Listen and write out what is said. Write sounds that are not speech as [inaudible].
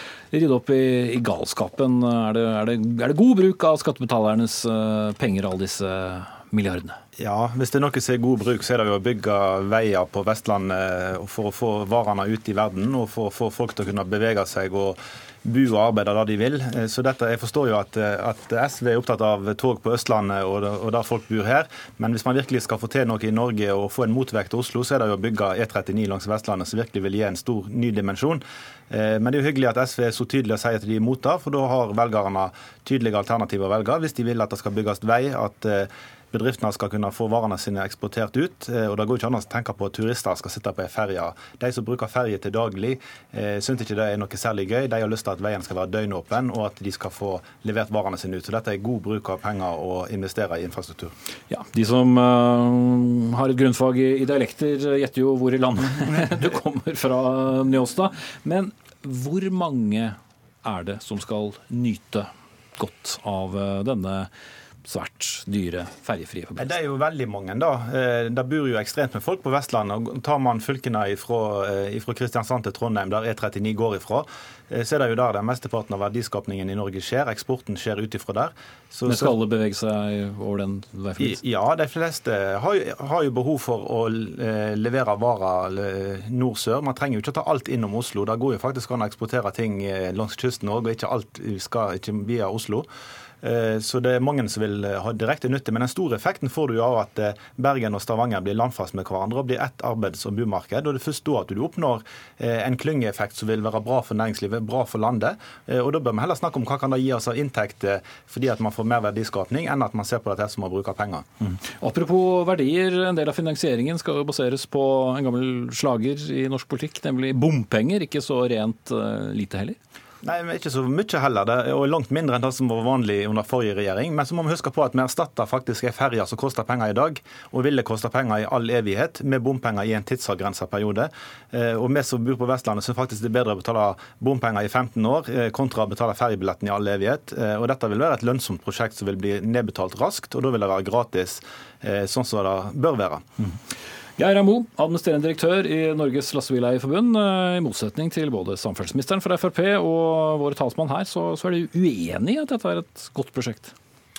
Rydde opp i, i galskapen. Er det, er, det, er det, god bruk av skattebetalernes uh, penger, alle disse milliardene? Ja, hvis det er noe som er god bruk, så er det jo å bygge veier på Vestlandet for å få varene ut i verden og for å få folk til å kunne bevege seg og bo og arbeide der de vil. Så dette, Jeg forstår jo at, at SV er opptatt av tog på Østlandet og, og, der folk bor her, men hvis man virkelig skal få til noe i Norge og få en motvekt til Oslo, så er det jo å bygge E39 langs Vestlandet, som virkelig vil gi en stor ny dimensjon. Eh, men det er jo hyggelig at SV er så tydelig og sier at de er imot det, for da har velgerne tydelige alternativer å velge hvis de vil at det skal bygges vei. at eh, bedriftene skal kunne få varene sine eksportert ut. Eh, og Det går ikke an å tenke på at turister skal sitte på ei ferje. De som bruker ferje til daglig, eh, syns ikke det er noe særlig gøy. De har lyst til at veien skal være døgnåpen, og at de skal få levert varene sine ut. Så dette er god bruk av penger å investere i infrastruktur. Ja, De som uh, har et grunnfag i dialekter, gjetter jo hvor i landet [laughs] du kommer fra, Njåstad. Men hvor mange er det som skal nyte godt av denne svært dyre ferjefrie forbindelser? Det er jo veldig mange, da. Eh, det bor jo ekstremt med folk på Vestlandet. Tar man fylkene fra eh, Kristiansand til Trondheim, der E39 går ifra, eh, så er det jo der den mesteparten av verdiskapningen i Norge skjer. Eksporten skjer ut ifra der. Så, Men skal alle bevege seg over den veiforbindelsen? Ja, de fleste har, har, jo behov for å levere varer nord-sør. Man trenger jo ikke å ta alt innom Oslo. Det går jo faktisk an å eksportere ting langs kysten òg, og ikke alt skal ikke via Oslo. Eh, Så det er mange som vil eh, ha direkte nytte. Men den store effekten får du av at eh, Bergen og Stavanger blir landfast med hverandre og blir ett arbeids- og bomarked. Og det er først da at du oppnår en klyngeeffekt som vil være bra for næringslivet, bra for landet. Og da bør vi heller snakke om hva kan det gi oss av inntekter fordi at man får mer verdiskapning, enn at man ser på dette som å bruke penger. Apropos verdier, en del av finansieringen skal jo baseres på en gammel slager i norsk politikk, nemlig bompenger. Ikke så rent lite heller. Nei, men Ikke så mye heller, det, og langt mindre enn det som var vanlig under forrige regjering. Men så må vi huske på at vi erstatter faktisk ei ferje som koster penger i dag, og ville koste penger i all evighet, med bompenger i en tidsavgrensa periode. Eh, Og vi som bor på Vestlandet, syns faktisk det er bedre å betale bompenger i 15 år eh, kontra å betale ferjebilletten i all evighet. Eh, Og dette vil være et lønnsomt prosjekt som vil bli nedbetalt raskt, og da vil det være gratis, sånn som det bør være. Geir Amo, administrerende direktør i Norges Lastebileierforbund. Eh, I motsetning til både samferdselsministeren fra Frp og våre talsmann her, så, så er de uenig i at dette er et godt prosjekt?